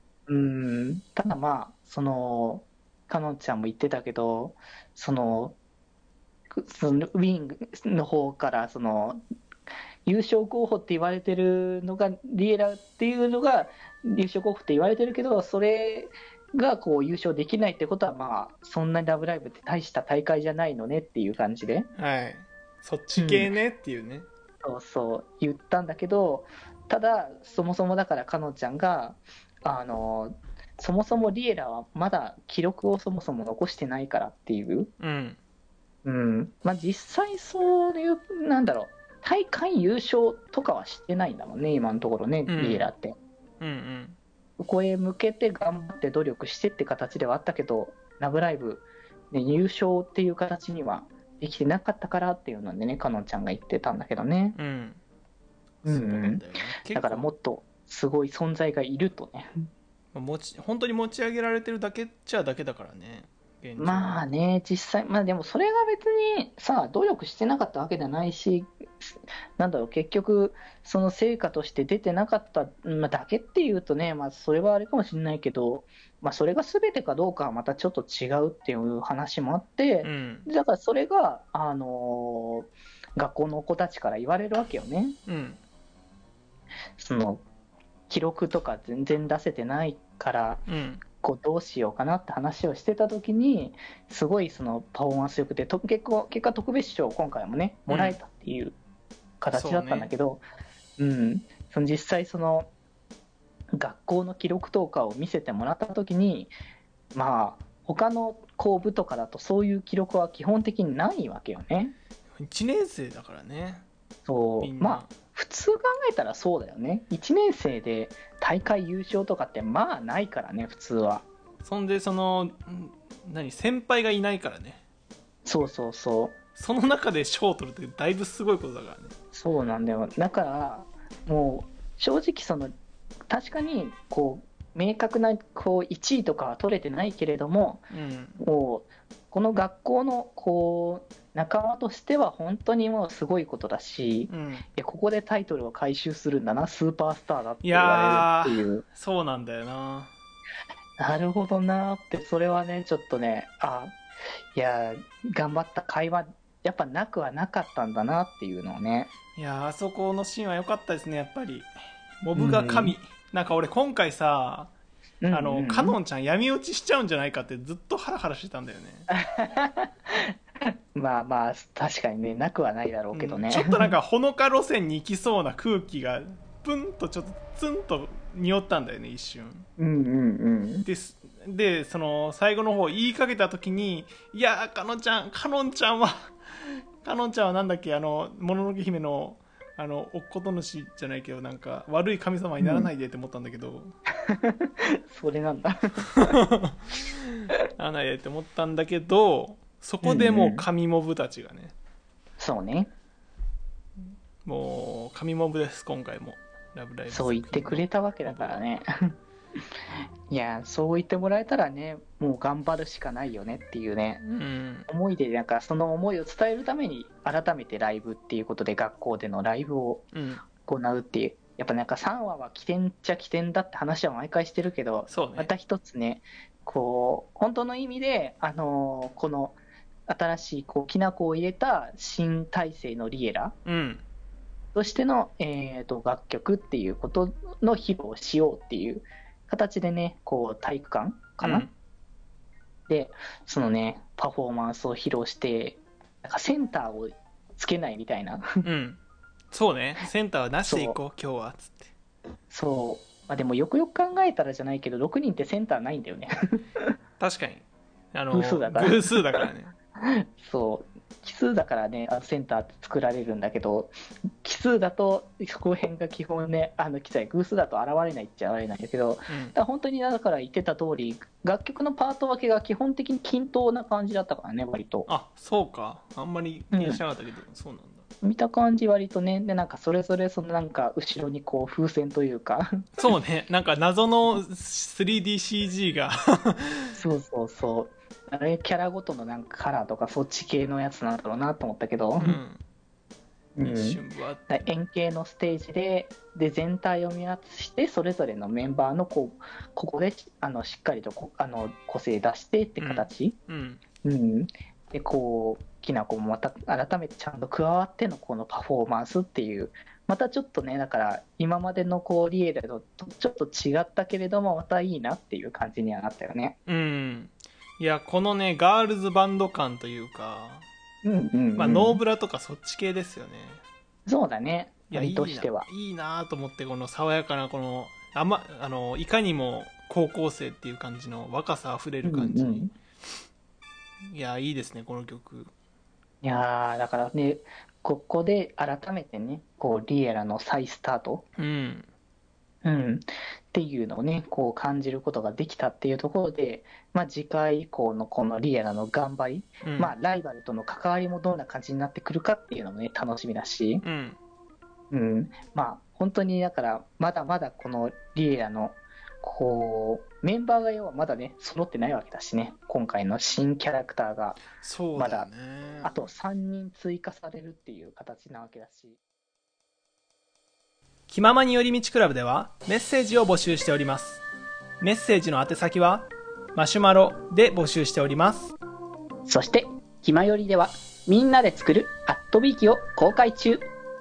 うんただまあそのかのんちゃんも言ってたけどそのくそのウィングの方からその優勝候補って言われてるのがリエラっていうのが優勝候補って言われてるけどそれがこう優勝できないってことはまあそんなに「ラブライブ!」って大した大会じゃないのねっていう感じではいそっち系ねっていうね、そうそう言ったんだけどただそもそもだからかのんちゃんがあのそもそもリエラはまだ記録をそもそも残してないからっていう、うんうんまあ、実際そういうなんだろう大会優勝とかはしてないんだもんね今のところねうんリエラって、うんうんそこへ向けて頑張って努力してって形ではあったけど「ラブライブ!ね」優勝っていう形にはできてなかったからっていうのでねかのんちゃんが言ってたんだけどねうんうんうんそうなんだよね結構だからもっとすごい存在がいるとね。まあ持ち本当に持ち上げられてるだけっちゃだけだからね現状まあね、実際、まあでもそれが別にさ、努力してなかったわけじゃないし、なんだろう、結局、その成果として出てなかった、まあ、だけっていうとね、まあそれはあれかもしれないけど、まあそれが全てかどうかはまたちょっと違うっていう話もあってう、んだからそれが、あのー学校の子たちから言われるわけよね。うんその記録とか全然出せてないから、うんこうどうしようかなって話をしてた時にすごいそのパフォーマンスよくてと結構結果特別賞を今回もねうんもらえたっていう形だったんだけど、うんその実際その学校の記録とかを見せてもらった時にまあ他の校部とかだとそういう記録は基本的にないわけよね。 1年生だからねそみうんまあな、普通考えたらそうだよね1年生で大会優勝とかってまあないからね普通は。そんでそのん何先輩がいないからねそうそうそう。その中で賞を取るってだいぶすごいことだからねそうなんだよだからもう正直その確かにこう明確なこう1位とかは取れてないけれどもうんもうこの学校のこう仲間としては本当にもうすごいことだしうんいやここでタイトルを回収するんだなスーパースターだって言われるっていうそうなんだよななるほどなーってそれはねちょっとねあいや頑張った会話やっぱなくはなかったんだなっていうのをねいやーあそこのシーンは良かったですねやっぱりモブが神、なんか俺今回さうんあの、うんカノンちゃん闇落ちしちゃうんじゃないかってずっとハラハラしてたんだよねまあまあ確かにねなくはないだろうけどね、うんちょっとなんかほのか路線に行きそうな空気がプンとちょっとツンと匂ったんだよね一瞬 うんうんですでその最後の方言いかけた時に「いやーかのんちゃんかのんちゃんは かのんちゃんはなんだっけあのもののけ姫のあのおっこと主じゃないけどなんか悪い神様にならないでって思ったんだけど、うんそれなんだならないでって思ったんだけどそこでもう神モブたちがね、 そうねもう神モブです今回も「ラブライブ!」そう言ってくれたわけだからね いやそう言ってもらえたらねもう頑張るしかないよねっていうねうん思いでなんかその思いを伝えるために改めてライブっていうことで学校でのライブをうん行うっていうやっぱなんか3話は起点っちゃ起点だって話は毎回してるけどそうねまた一つね、こう、本当の意味で、あのーこの、新しい、こう、きな粉を入れた新体制のリエラうんとしての、えー、と、楽曲っていうことの披露をしようっていう形でね、こう、体育館かな、うんで、そのね、パフォーマンスを披露して、なんかセンターをつけないみたいな、うん。そうね。センターはなしでいこう、今日は。つって。そう。まあでもよくよく考えたらじゃないけど、6人ってセンターないんだよね。確かに。あの、偶数だから偶数だからね。そう奇数だからねあのセンターって作られるんだけど奇数だとそこ辺が基本ねあの奇数偶数だと現れないっちゃ現れないんだけどだ から本当にだから言ってた通り楽曲のパート分けが基本的に均等な感じだったからね割とうん。あ、そうか。あんまり気にしなかったけど、そうなんだ。見た感じ割とねでなんかそれぞれそのなんか後ろにこう風船というかそうね。なんか謎の 3DCG が。そうそうそうあれキャラごとのなんかカラーとかそっち系のやつなんだろうなと思ったけどう、ん。うん一瞬ぶわっだ円形のステージでで全体を見渡してそれぞれのメンバーのこうここであのしっかりとこあの個性出してって形、うん。うんでこうきなこもまた改めてちゃんと加わってのこのパフォーマンスっていうまたちょっとねだから今までのこうリエルとちょっと違ったけれどもまたいいなっていう感じにはなったよね。うん。いや、このね、ガールズバンド感というか、うんうんうんまあ、ノーブラとかそっち系ですよね。そうだねいや、割いいとなしては。いいなと思って、この爽やかな、この、あま、あの、いかにも高校生っていう感じの若さあふれる感じ。うんうんいや、いいですね、この曲。いやーだからね、ここで改めてね、こう、リエラの再スタート、うん。うん、っていうのをね、こう感じることができたっていうところで、まあ次回以降のこのリエラの頑張り、うん、まあライバルとの関わりもどんな感じになってくるかっていうのもね、楽しみだし、うん。うん、まあ本当にだから、まだまだこのリエラの、こう、メンバーが要はまだね、揃ってないわけだしね、今回の新キャラクターが、そうだよね。あと3人追加されるっていう形なわけだし。気ままに寄り道クラブではメッセージを募集しておりますメッセージの宛先はマシュマロで募集しておりますそして、ひまよりでは、みんなで作るアットビーキを公開中。